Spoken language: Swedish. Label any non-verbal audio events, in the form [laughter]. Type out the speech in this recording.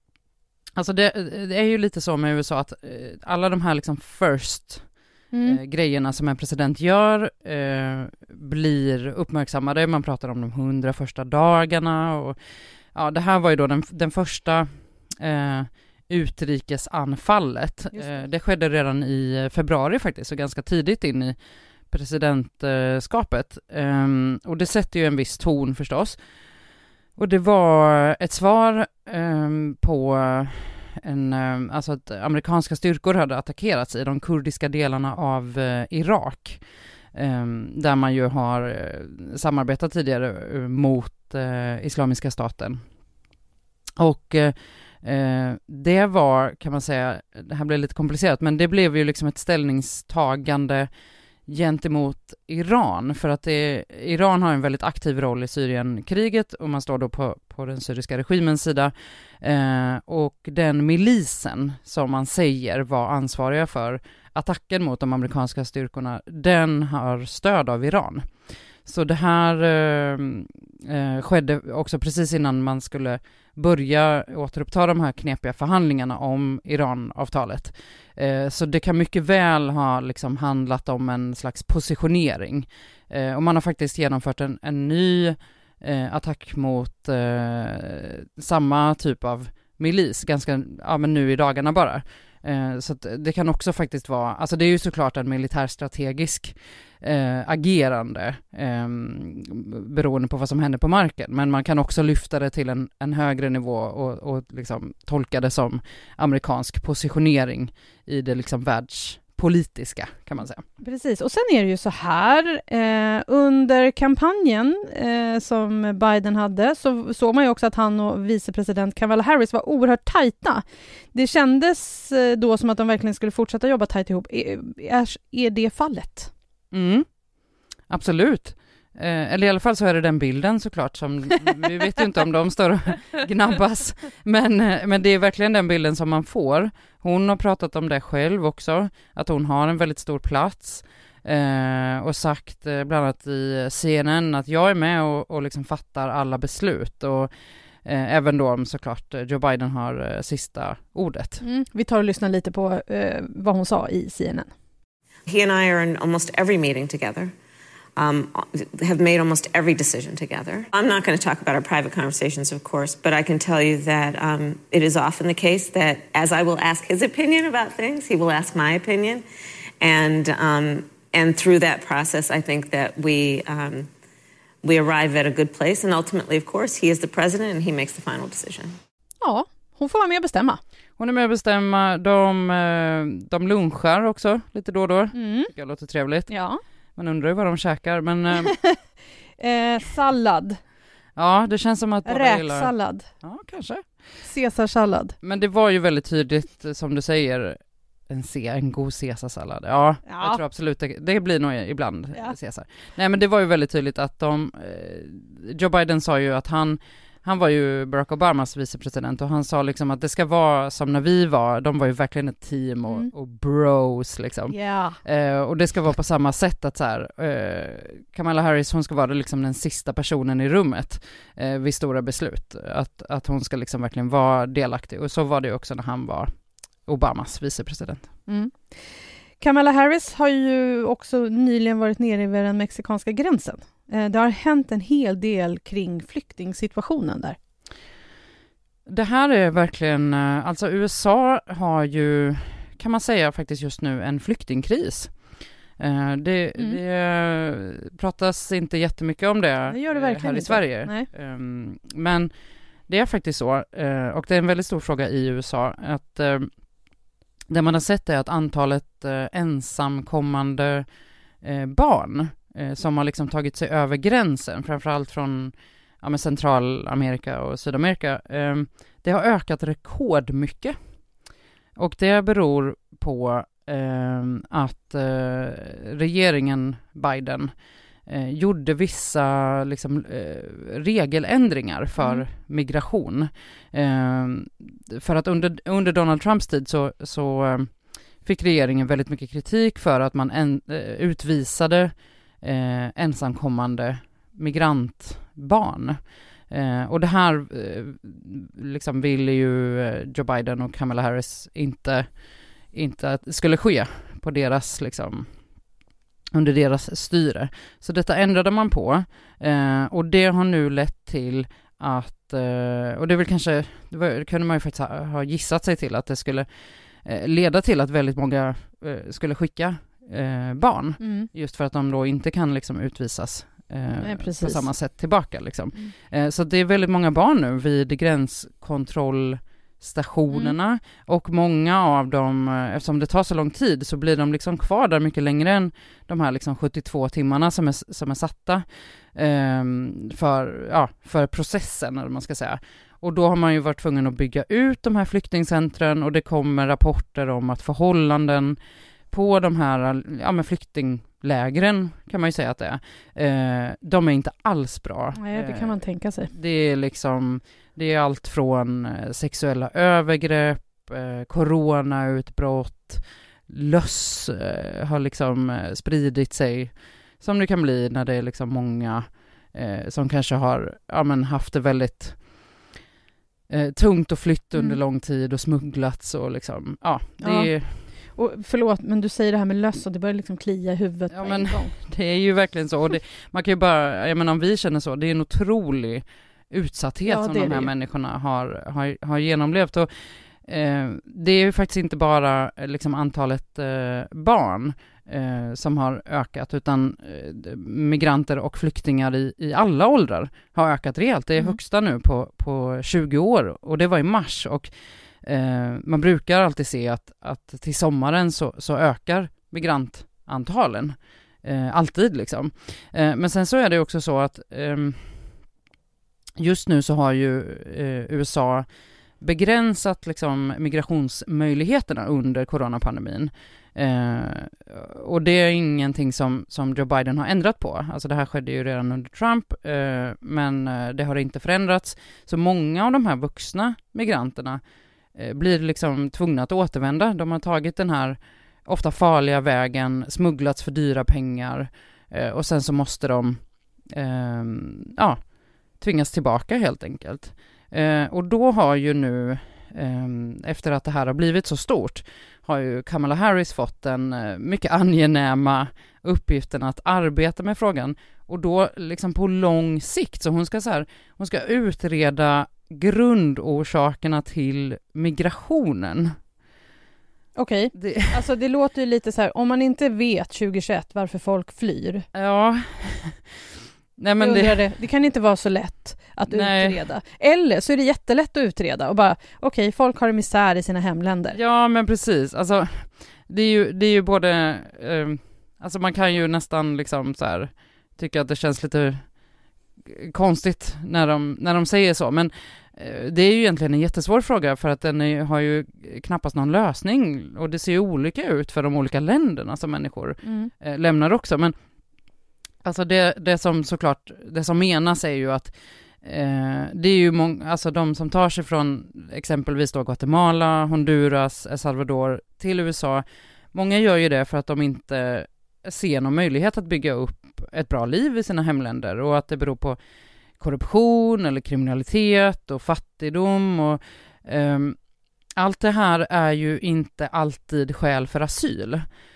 alltså det, det är ju lite så med USA att eh, alla de här liksom first mm. eh, grejerna som en president gör eh, blir uppmärksammade. Man pratar om de hundra första dagarna och ja, det här var ju då den, den första eh, utrikesanfallet. Det. Eh, det skedde redan i februari faktiskt, så ganska tidigt in i presidentskapet. Um, och det sätter ju en viss ton förstås. Och det var ett svar um, på en, um, alltså att amerikanska styrkor hade attackerats i de kurdiska delarna av uh, Irak, um, där man ju har uh, samarbetat tidigare eh, mot Islamiska staten. Och det var, kan man säga, det här blev lite komplicerat, men det blev ju liksom ett ställningstagande gentemot Iran, för att det, Iran har en väldigt aktiv roll i Syrienkriget och man står då på, på den syriska regimens sida. Eh, och den milisen som man säger var ansvariga för attacken mot de amerikanska styrkorna, den har stöd av Iran. Så det här eh, eh, skedde också precis innan man skulle börja återuppta de här knepiga förhandlingarna om Iranavtalet. Eh, så det kan mycket väl ha liksom handlat om en slags positionering. Eh, och man har faktiskt genomfört en, en ny eh, attack mot eh, samma typ av milis, ganska, ja men nu i dagarna bara. Eh, så det kan också faktiskt vara, alltså det är ju såklart en militärstrategisk eh, agerande eh, beroende på vad som händer på marken, men man kan också lyfta det till en, en högre nivå och, och liksom tolka det som amerikansk positionering i det liksom världs politiska kan man säga. Precis, och sen är det ju så här, eh, under kampanjen eh, som Biden hade så såg man ju också att han och vicepresident Kamala Harris var oerhört tajta. Det kändes eh, då som att de verkligen skulle fortsätta jobba tajt ihop. Är, är, är det fallet? Mm, absolut. Eh, eller i alla fall så är det den bilden såklart som, [laughs] vi vet ju inte om de står och gnabbas, men, eh, men det är verkligen den bilden som man får. Hon har pratat om det själv också, att hon har en väldigt stor plats eh, och sagt eh, bland annat i CNN att jag är med och, och liksom fattar alla beslut och även då om såklart Joe Biden har sista ordet. Mm. Vi tar och lyssnar lite på vad hon sa i CNN. He and I are in almost every meeting together. Um, have made almost every decision together. I'm not going to talk about our private conversations, of course, but I can tell you that um, it is often the case that as I will ask his opinion about things, he will ask my opinion, and um, and through that process, I think that we. Um, we arrive at a good place and ultimately of course he is the president and he makes the final decision. Ja, hon får vara med och bestämma. Hon är med och bestämma. De, eh, de lunchar också lite då och då. Mm. Tycker jag låter trevligt. Ja. Man undrar ju vad de käkar, men... Eh, [laughs] eh, sallad. Ja, det känns som att båda Räksallad. Gillar... Ja, kanske. Caesarsallad. Men det var ju väldigt tydligt, som du säger, en, C, en god caesarsallad. Ja, ja, jag tror absolut det, det blir nog ibland ja. caesar. Nej men det var ju väldigt tydligt att de, eh, Joe Biden sa ju att han han var ju Barack Obamas vicepresident och han sa liksom att det ska vara som när vi var, de var ju verkligen ett team och, mm. och bros liksom. Yeah. Eh, och det ska vara på samma sätt att så här, eh, Kamala Harris hon ska vara liksom den sista personen i rummet eh, vid stora beslut. Att, att hon ska liksom verkligen vara delaktig och så var det också när han var Obamas vicepresident. Mm. Kamala Harris har ju också nyligen varit nere vid den mexikanska gränsen. Eh, det har hänt en hel del kring flyktingsituationen där. Det här är verkligen, eh, alltså USA har ju, kan man säga faktiskt just nu, en flyktingkris. Eh, det, mm. det pratas inte jättemycket om det, det, det här i Sverige. Nej. Ehm, men det är faktiskt så, och det är en väldigt stor fråga i USA, att det man har sett är att antalet ensamkommande barn eh, som har liksom tagit sig över gränsen, framförallt från ja, Centralamerika och Sydamerika, eh, det har ökat rekordmycket. Och det beror på eh, att eh, regeringen Biden eh, gjorde vissa liksom, eh, regeländringar för mm. migration. För att under, under Donald Trumps tid så, så fick regeringen väldigt mycket kritik för att man en, utvisade eh, ensamkommande migrantbarn. Eh, och det här eh, liksom ville ju eh, Joe Biden och Kamala Harris inte, inte att det skulle ske på deras liksom under deras styre. Så detta ändrade man på eh, och det har nu lett till att, eh, och det är väl kanske, det, var, det kunde man ju faktiskt ha, ha gissat sig till att det skulle eh, leda till att väldigt många eh, skulle skicka eh, barn, mm. just för att de då inte kan liksom utvisas eh, Nej, på samma sätt tillbaka. Liksom. Mm. Eh, så det är väldigt många barn nu vid gränskontrollstationerna mm. och många av dem, eh, eftersom det tar så lång tid, så blir de liksom kvar där mycket längre än de här liksom 72 timmarna som är, som är satta eh, för, ja, för processen, eller man ska säga. Och då har man ju varit tvungen att bygga ut de här flyktingcentren och det kommer rapporter om att förhållanden på de här ja, men flyktinglägren, kan man ju säga att det är, eh, de är inte alls bra. Nej, det kan man tänka sig. Det är liksom, det är allt från eh, sexuella övergrepp, eh, coronautbrott, löss eh, har liksom eh, spridit sig, som det kan bli när det är liksom många eh, som kanske har ja, men haft det väldigt eh, tungt och flytt under mm. lång tid och smugglats och liksom, ja, det ja. är och förlåt, men du säger det här med löss och det börjar liksom klia i huvudet ja, på men, en gång. [laughs] Det är ju verkligen så. Och det, man kan ju bara, jag menar om vi känner så, det är en otrolig utsatthet ja, som de här människorna har, har, har genomlevt. Och, eh, det är ju faktiskt inte bara liksom antalet eh, barn eh, som har ökat, utan eh, migranter och flyktingar i, i alla åldrar har ökat rejält. Det är mm. högsta nu på, på 20 år och det var i mars. Och Eh, man brukar alltid se att, att till sommaren så, så ökar migrantantalen. Eh, alltid liksom. Eh, men sen så är det också så att ehm, just nu så har ju eh, USA begränsat liksom migrationsmöjligheterna under coronapandemin. Eh, och det är ingenting som, som Joe Biden har ändrat på. Alltså det här skedde ju redan under Trump, eh, men eh, det har inte förändrats. Så många av de här vuxna migranterna Eh, blir liksom tvungna att återvända. De har tagit den här ofta farliga vägen, smugglats för dyra pengar eh, och sen så måste de ehm, ja, tvingas tillbaka helt enkelt. Eh, och då har ju nu, ehm, efter att det här har blivit så stort, har ju Kamala Harris fått den eh, mycket angenäma uppgiften att arbeta med frågan och då liksom på lång sikt. Så hon ska så här, hon ska utreda grundorsakerna till migrationen. Okej, Det, alltså det låter ju lite så här, om man inte vet 2021 varför folk flyr, ja. [laughs] Nej men det, det... det kan inte vara så lätt att Nej. utreda. Eller så är det jättelätt att utreda och bara, okej, folk har en misär i sina hemländer. Ja, men precis. Alltså, det är ju, det är ju både, eh, alltså man kan ju nästan liksom så här tycka att det känns lite konstigt när de, när de säger så, men det är ju egentligen en jättesvår fråga för att den är, har ju knappast någon lösning och det ser ju olika ut för de olika länderna som människor Mm. eh, lämnar också, men alltså det, det som såklart, det som menas är ju att eh, det är ju många, alltså de som tar sig från exempelvis då Guatemala, Honduras, El Salvador till USA, många gör ju det för att de inte ser någon möjlighet att bygga upp ett bra liv i sina hemländer och att det beror på korruption eller kriminalitet och fattigdom och um, allt det här är ju inte alltid skäl för asyl.